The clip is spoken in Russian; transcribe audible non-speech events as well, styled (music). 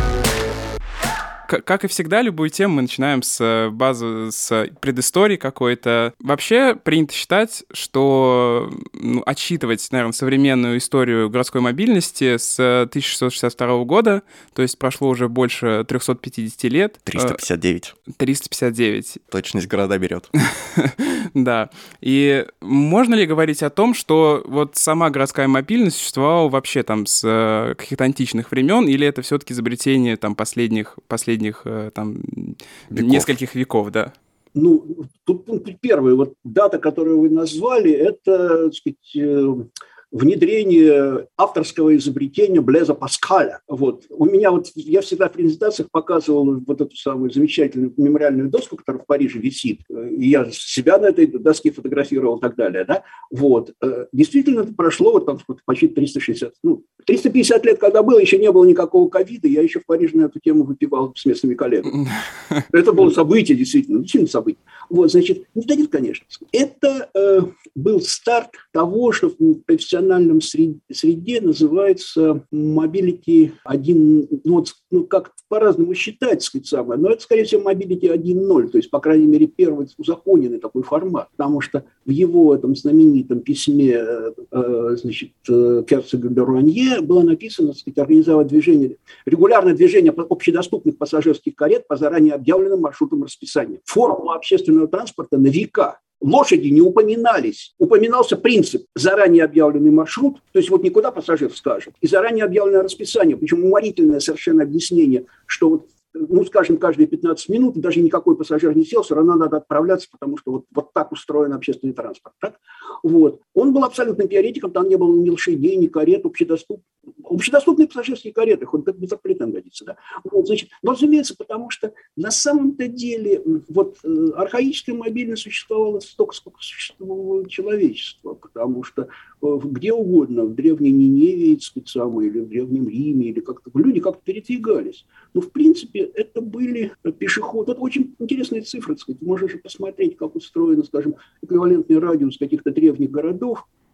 как и всегда, любую тему мы начинаем с э, базы, с предыстории какой-то. Вообще принято считать, что ну, отчитывать, наверное, современную историю городской мобильности с 1662 года, то есть прошло уже больше 350 лет. 359. 359. Точность города берет. (laughs) Да. И можно ли говорить о том, что вот сама городская мобильность существовала вообще там с э, каких-то античных времен, или это все-таки изобретение там последних, последних последних э, там веков. нескольких веков, да. Ну, тут пункт первый. Вот дата, которую вы назвали, это, так сказать, э, внедрение авторского изобретения Блеза Паскаля. Вот. У меня вот, я всегда в презентациях показывал вот эту самую замечательную мемориальную доску, которая в Париже висит. И я себя на этой доске фотографировал и так далее. Да? Вот. Э, действительно, это прошло вот там почти 360, ну, 350 лет, когда было, еще не было никакого ковида, я еще в Париже на эту тему выпивал с местными коллегами. (laughs) Это было событие, действительно, действительно событие. Вот, значит, не дадит, конечно. Это э, был старт того, что в профессиональном среде называется mobility 1, ну, вот, ну как по-разному считать, сказать, самое, но это, скорее всего, mobility 1.0, то есть, по крайней мере, первый узаконенный такой формат, потому что в его этом знаменитом письме, э, э значит, э, Керцога Беруанье было написано, сказать, организовать движение, регулярное движение общедоступных пассажирских карет по заранее объявленным маршрутам расписания. Формула общественного транспорта на века лошади не упоминались. Упоминался принцип заранее объявленный маршрут, то есть вот никуда пассажир скажет, и заранее объявленное расписание, причем уморительное совершенно объяснение, что вот ну, скажем, каждые 15 минут, даже никакой пассажир не сел, все равно надо отправляться, потому что вот, вот так устроен общественный транспорт. Так? Вот. Он был абсолютным теоретиком, там не было ни лошадей, ни карет, общедоступ... общедоступные пассажирские кареты, хоть как метрополитен годится. Да? Вот, значит, но, разумеется, потому что на самом-то деле вот э, архаическая мобильность существовала столько, сколько существовало человечество, потому что где угодно, в Древней Ниневе, самое, или в Древнем Риме, или как-то люди как-то передвигались. Но, в принципе, это были пешеходы. Это очень интересные цифры, так сказать. Можно же посмотреть, как устроен, скажем, эквивалентный радиус каких-то древних городов.